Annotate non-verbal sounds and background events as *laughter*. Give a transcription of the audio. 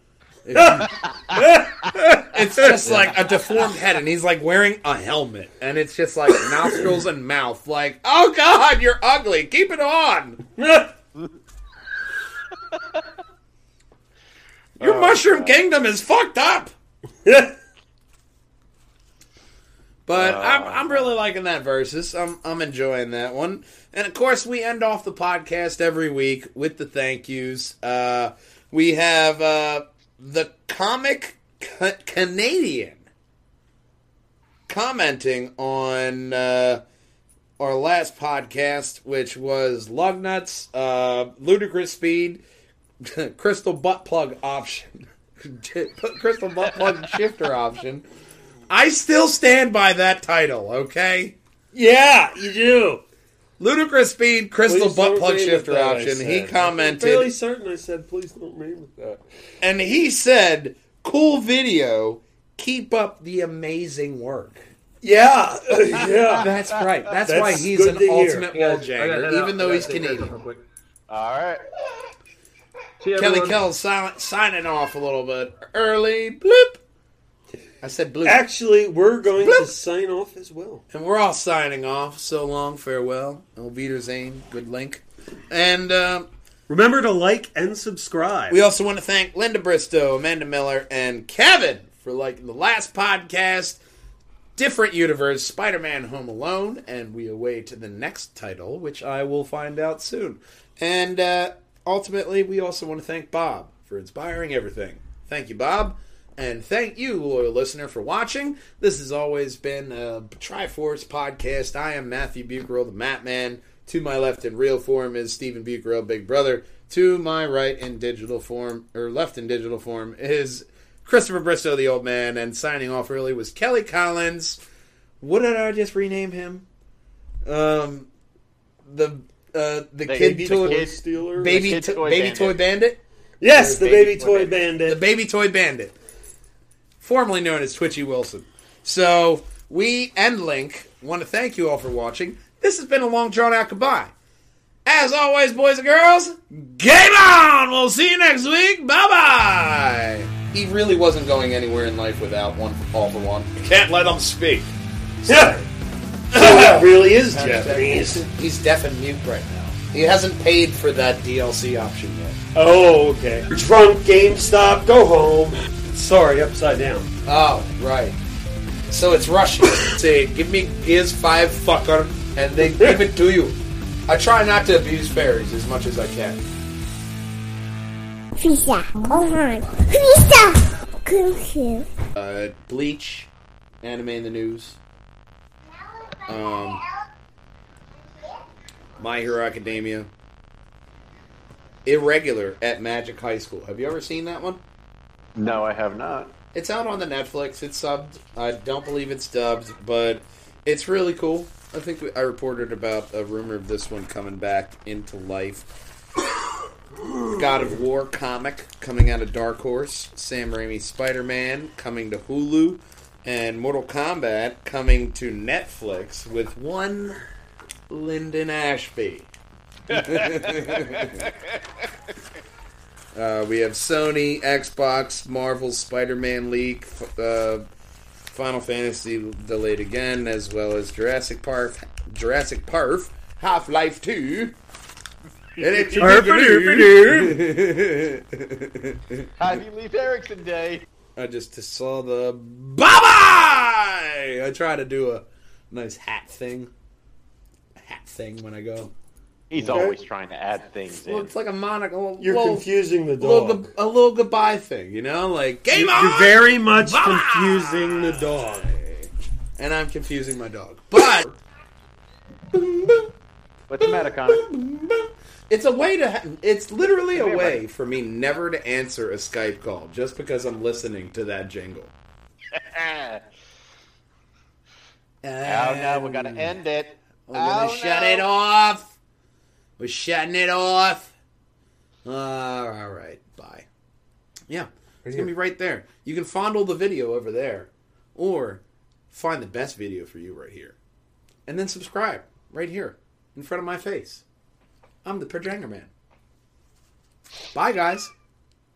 It's, *laughs* it's just like a deformed head, and he's like wearing a helmet, and it's just like nostrils and mouth. Like, oh god, you're ugly. Keep it on. *laughs* Your Mushroom Kingdom is fucked up. *laughs* But I'm, I'm really liking that versus. I'm I'm enjoying that one. And of course, we end off the podcast every week with the thank yous. Uh, we have uh, the comic ca- Canadian commenting on uh, our last podcast, which was Lugnuts, uh, Ludicrous Speed, *laughs* Crystal Butt Plug option, *laughs* Crystal Butt Plug Shifter option. I still stand by that title, okay? Yeah, you do. Ludicrous Speed, Crystal Please Butt Plug name Shifter option. said. He I'm fairly certain I said, please don't name with that. and he said, "Cool video. Keep up the amazing work." Yeah, *laughs* yeah. That's right. That's, That's why he's an to hear. ultimate Yeah, wall I gotta jagger, even though he's Canadian. All right. See Kelly everyone. Kell silent, signing off a little bit early. Bloop. I said blue. Actually, we're going Bloop. to sign off as well. And we're all signing off. So long, farewell. Auf Zane, Good link. And uh, Remember to like and subscribe. we also want to thank Linda Bristow, Amanda Miller, and Kevin for liking the last podcast. Different universe, Spider Man Home Alone. And we await the next title, which I will find out soon. And uh, ultimately, we also want to thank Bob for inspiring everything. Thank you, Bob. And thank you, loyal listener, for watching. This has always been a Try-Force podcast. I am Matthew Bucarell, the Map Man. To my left in real form is Stephen Bucarell, Big Brother. To my right in digital form, or left in digital form, is Christopher Bristow, the old man. And signing off early was Kelly Collins. What did I just rename him? Um, the uh, the kid, Baby toy, kid- Stealer. baby kid to- toy baby bandit. toy bandit. Yes, the Baby baby, toy toy The bandit. baby toy bandit, formerly known as Twitchy Wilson. So we and Link want to thank you all for watching. This has been a long drawn out goodbye. As always, boys and girls, game on! We'll see you next week. Bye bye. He really wasn't going anywhere in life without one for all for one. Can't let them speak. Yeah. that *laughs* really is Japanese. He's deaf and mute right now. He hasn't paid for that DLC option yet. Oh, okay. Drunk GameStop, go home. Sorry, upside down. Oh, right. So it's Russian. *coughs* Say, give me Gears 5 fucker, and they give it to you. I try not to abuse fairies as much as I can. Fisa, Gohan, Fisa, Goku. Uh, Bleach, anime in the news. Um, My Hero Academia. Irregular at Magic High School. Have you ever seen that one? No, I have not. It's out on the Netflix. It's subbed. I don't believe it's dubbed, but it's really cool. I think we, I reported about a rumor of this one coming back into life. God of War comic coming out of Dark Horse. Sam Raimi Spider Man coming to Hulu. And Mortal Kombat coming to Netflix with one Linden Ashby. *laughs* *laughs* Uh, we have Sony, Xbox, Marvel, Spider-Man leak, f- uh, Final Fantasy delayed again, as well as Jurassic Park, Jurassic Park, Half Life Two. And it's Happy Leif Erikson Day. I just saw the bye bye. I try to do a nice hat thing, a hat thing when I go. He's Okay. always trying to add things Well, in. it's like a monocle. You're little, confusing the little, dog. good- a little goodbye thing, you know, like game You're on. very much Bye. confusing the dog. and I'm confusing my dog. But What's the matter, Connor? it's a way to. Ha- it's literally a here, way buddy. for me never to answer a Skype call just because I'm listening to that jingle. oh no, we're gonna end it. We're gonna Oh, shut no. it off. We're shutting it off. Uh, all right, bye. Yeah, it's gonna be right there. You can fondle the video over there, or find the best video for you right here, and then subscribe. right here in front of my face. I'm the Pajanger Man. Bye, guys.